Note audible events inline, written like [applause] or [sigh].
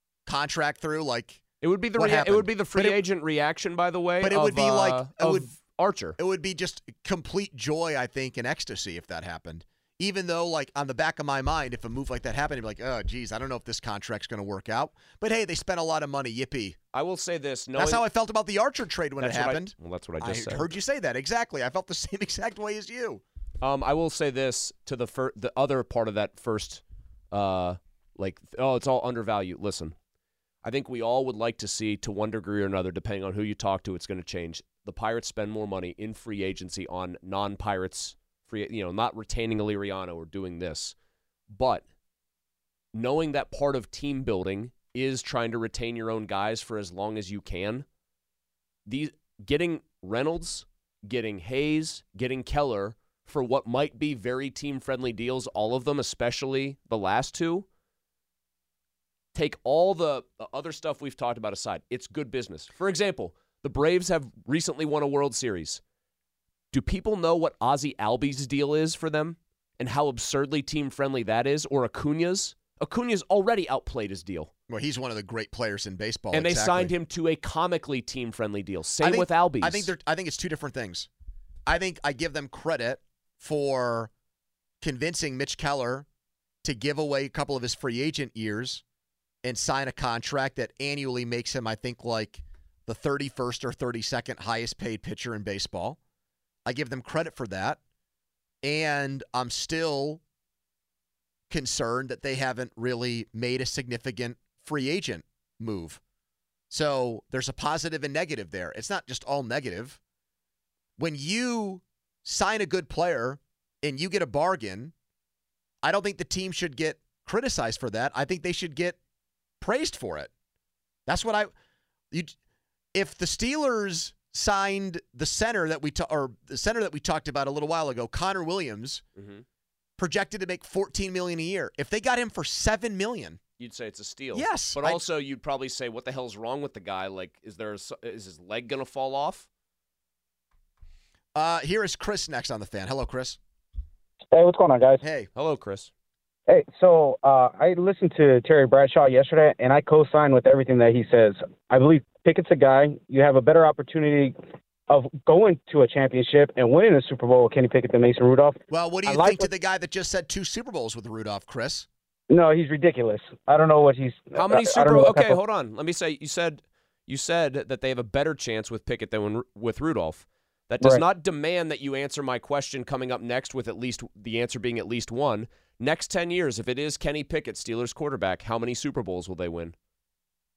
contract through? Like It would be the rea- it would be the free it- agent reaction, by the way. But it would of, be like uh, it would Archer. It would be just complete joy, I think, and ecstasy if that happened. Even though, like on the back of my mind, if a move like that happened, I'd be like, "Oh, geez, I don't know if this contract's going to work out." But hey, they spent a lot of money. Yippee! I will say this. That's how I felt about the Archer trade when it what I- happened. well, that's what I just said. heard you say that exactly. I felt the [laughs] same exact way as you. Um, I will say this to the fir- the other part of that first, uh, like oh, it's all undervalued. Listen, I think we all would like to see, to one degree or another, depending on who you talk to, it's going to change. The Pirates spend more money in free agency on non-Pirates free, you know, not retaining a Liriano or doing this, but knowing that part of team building is trying to retain your own guys for as long as you can. These getting Reynolds, getting Hayes, getting Keller for what might be very team friendly deals, all of them, especially the last two. Take all the the other stuff we've talked about aside. It's good business. For example, the Braves have recently won a World Series. Do people know what Ozzie Albies' deal is for them and how absurdly team friendly that is? Or Acuna's? Acuna's already outplayed his deal. Well, he's one of the great players in baseball. and they signed him to a comically team friendly deal. Same think- with Albies. I think they're. I think it's two different things. I think I give them credit for convincing Mitch Keller to give away a couple of his free agent years and sign a contract that annually makes him, I think, like the 31st or 32nd highest paid pitcher in baseball. I give them credit for that. And I'm still concerned that they haven't really made a significant free agent move. So there's a positive and negative there. It's not just all negative. When you sign a good player and you get a bargain, I don't think the team should get criticized for that. I think they should get praised for it. That's what I you if the Steelers signed the center that we ta- or the center that we talked about a little while ago, Connor Williams, Mm-hmm. projected to make 14 million a year. If they got him for 7 million, You'd say it's a steal. Yes, but I- also you'd probably say, "What the hell's wrong with the guy? Like, is there a is his leg gonna fall off?" Uh here is Chris next on the fan. Hello Chris. Hey, what's going on, guys? Hey. Hello, Chris. Hey, so uh, I listened to Terry Bradshaw yesterday, and I co-sign with everything that he says. I believe Pickett's a guy. You have a better opportunity of going to a championship and winning a Super Bowl with Kenny Pickett than Mason Rudolph. Well, what do I you like think to the guy that just said two Super Bowls with Rudolph, Chris? No, he's ridiculous. I don't know what he's. How many I- I Super? don't know what okay, type hold on. Let me say. You said you said that they have a better chance with Pickett than when, with Rudolph. That does Right. not demand that you answer my question coming up next with at least the answer being at least one. Next ten years, if it is Kenny Pickett, Steelers quarterback, how many Super Bowls will they win?